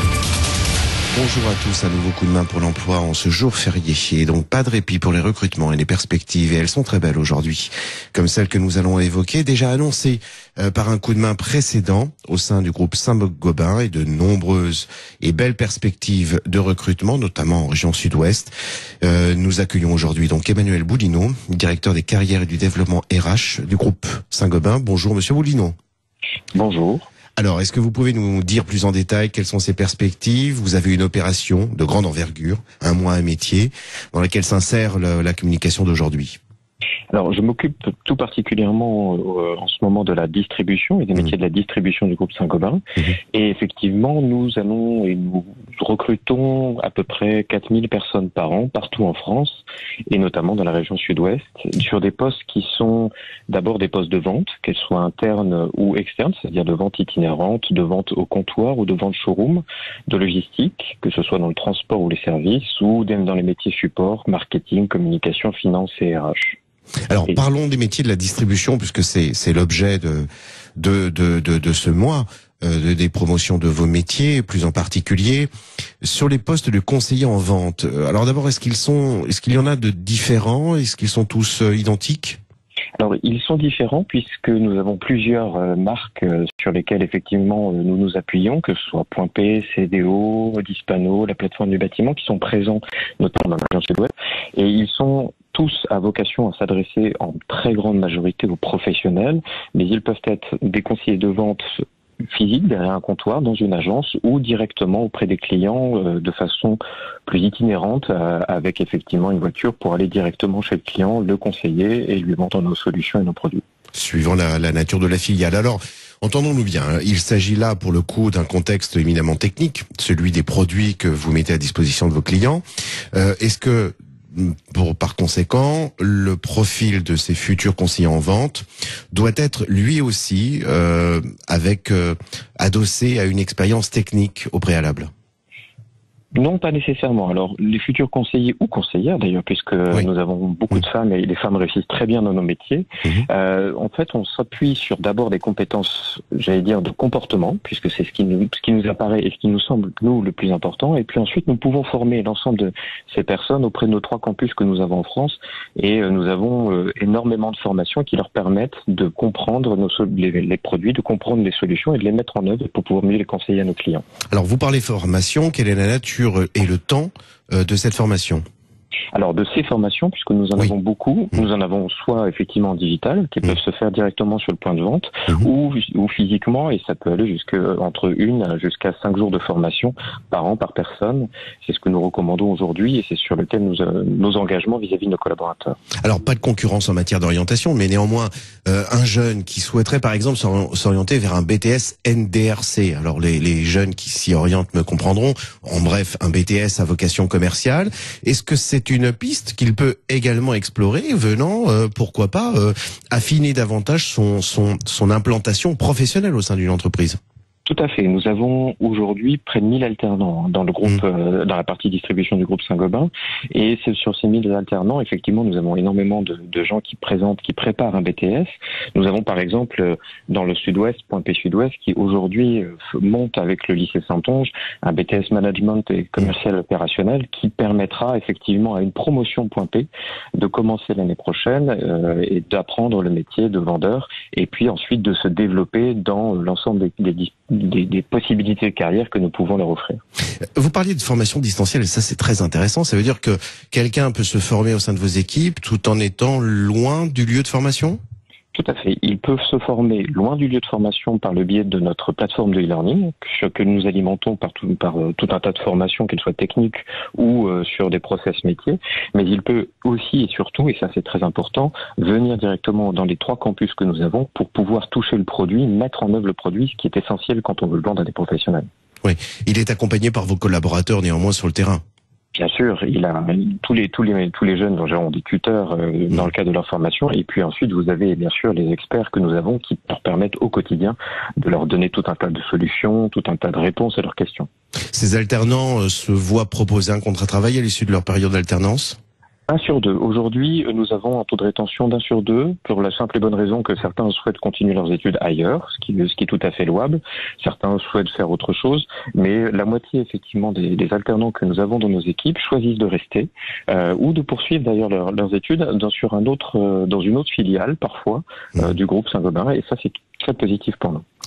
Bonjour à tous, un nouveau coup de main pour l'emploi en ce jour férié. Et donc pas de répit pour les recrutements et les perspectives. Et elles sont très belles aujourd'hui. Comme celle que nous allons évoquer, déjà annoncée euh, par un coup de main précédent au sein du groupe Saint-Gobain et de nombreuses et belles perspectives de recrutement, notamment en région sud-ouest. Euh, nous accueillons aujourd'hui donc Emmanuel Boulino, directeur des carrières et du développement RH du groupe Saint-Gobain. Bonjour Monsieur Boulino. Bonjour. Alors, est-ce que vous pouvez nous dire plus en détail quelles sont ces perspectives? Vous avez une opération de grande envergure, un mois, un métier, dans laquelle s'insère la communication d'aujourd'hui. Alors, je m'occupe tout particulièrement euh, en ce moment de la distribution et des mhm. métiers de la distribution du groupe Saint-Gobain. Mhm. Et effectivement, nous allons et nous recrutons à peu près 4000 personnes par an partout en France et notamment dans la région sud-ouest sur des postes qui sont d'abord des postes de vente, qu'elles soient internes ou externes, c'est-à-dire de vente itinérante, de vente au comptoir ou de vente showroom, de logistique, que ce soit dans le transport ou les services ou dans les métiers support, marketing, communication, finance et RH. Alors parlons des métiers de la distribution puisque c'est l'objet de de, de, de, ce mois. Euh, des promotions de vos métiers, plus en particulier sur les postes de conseiller en vente. Euh, alors d'abord, est-ce qu'ils sont, est-ce qu'il y en a de différents? Est-ce qu'ils sont tous euh, identiques? Alors, ils sont différents puisque nous avons plusieurs marques sur lesquelles effectivement nous nous appuyons, que ce soit Point P, CDO, Dispano, la plateforme du bâtiment, qui sont présents notamment dans la région sud-ouest. Et ils sont tous à vocation à s'adresser en très grande majorité aux professionnels, mais ils peuvent être des conseillers de vente physiques derrière un comptoir dans une agence ou directement auprès des clients euh, de façon plus itinérante euh, avec effectivement une voiture pour aller directement chez le client, le conseiller et lui vendre nos solutions et nos produits. Suivant la, nature de la filiale. Alors, Entendons-nous bien, hein, il s'agit là pour le coup d'un contexte éminemment technique, celui des produits que vous mettez à disposition de vos clients. Euh, est-ce que par conséquent, le profil de ces futurs conseillers en vente doit être lui aussi euh, avec euh, adossé à une expérience technique au préalable. Non, pas nécessairement. Alors, les futurs conseillers ou conseillères, d'ailleurs, puisque nous avons beaucoup de femmes et les femmes réussissent très bien dans nos métiers, mhm. euh, en fait, on s'appuie sur d'abord des compétences, j'allais dire, de comportement, puisque c'est ce qui nous, ce qui nous apparaît et ce qui nous semble, nous, le plus important. Et puis ensuite, nous pouvons former l'ensemble de ces personnes auprès de nos trois campus que nous avons en France. Et euh, nous avons euh, énormément de formations qui leur permettent de comprendre nos, les, les, produits, de comprendre les solutions et de les mettre en œuvre pour pouvoir mieux les conseiller à nos clients. Alors, vous parlez formation, quelle est la nature et le temps euh, de cette formation alors de ces formations, puisque nous en avons beaucoup, mmh. nous en avons soit effectivement en digital, qui mmh. peuvent se faire directement sur le point de vente, mmh. ou, ou physiquement, et ça peut aller jusque entre une jusqu'à cinq jours de formation par an par personne. C'est ce que nous recommandons aujourd'hui, et c'est sur lequel nous euh, nos engagements vis-à-vis de nos collaborateurs. Alors pas de concurrence en matière d'orientation, mais néanmoins euh, un jeune qui souhaiterait par exemple s'orienter vers un BTS NDRC. Alors les, les jeunes qui s'y orientent me comprendront. En bref, un BTS à vocation commerciale. Est-ce que c'est une piste qu'il peut également explorer, venant, euh, pourquoi pas, euh, affiner davantage son implantation professionnelle au sein d'une entreprise. Tout à fait. Nous avons aujourd'hui près de 1000 alternants dans le groupe, mmh. euh, dans la partie distribution du groupe Saint-Gobain. Et c'est sur ces 1000 alternants, effectivement, nous avons énormément de, de, gens qui présentent, qui préparent un BTS. Nous avons par exemple euh, dans le Sud-Ouest, Point P Sud-Ouest, qui aujourd'hui euh, monte avec le lycée Saint-Onge un BTS Management et Commercial Opérationnel qui permettra effectivement à une promotion Point P de commencer l'année prochaine euh, et d'apprendre le métier de vendeur et puis ensuite de se développer dans l'ensemble des, des des, possibilités de carrière que nous pouvons leur offrir. Vous parliez de formation distancielle et ça c'est très intéressant. Ça veut dire que quelqu'un peut se former au sein de vos équipes tout en étant loin du lieu de formation? Tout à fait. Ils peuvent se former loin du lieu de formation par le biais de notre plateforme de e-learning que nous alimentons par euh, tout un tas de formations, qu'elles soient techniques ou euh, sur des process métiers. Mais il peut aussi et surtout, et ça c'est très important, venir directement dans les trois campus que nous avons pour pouvoir toucher le produit, mettre en œuvre le produit, ce qui est essentiel quand on veut le vendre à des professionnels. Oui, il est accompagné par vos collaborateurs néanmoins sur le terrain. Bien sûr, il a tous les tous les tous les jeunes ont des tuteurs euh, dans le cadre de leur formation. Et puis ensuite vous avez bien sûr les experts que nous avons qui leur permettent au quotidien de leur donner tout un tas de solutions, tout un tas de réponses à leurs questions. Ces alternants euh, se voient proposer un contrat de travail à l'issue de leur période d'alternance? Un sur deux. Aujourd'hui, nous avons un taux de rétention d'un sur deux pour la simple et bonne raison que certains souhaitent continuer leurs études ailleurs, ce qui, ce qui est tout à fait louable. Certains souhaitent faire autre chose, mais la moitié effectivement des, des alternants que nous avons dans nos équipes choisissent de rester euh, ou de poursuivre d'ailleurs leur, leurs études dans, sur un autre, euh, dans une autre filiale parfois euh, du groupe Saint-Gobain, et ça c'est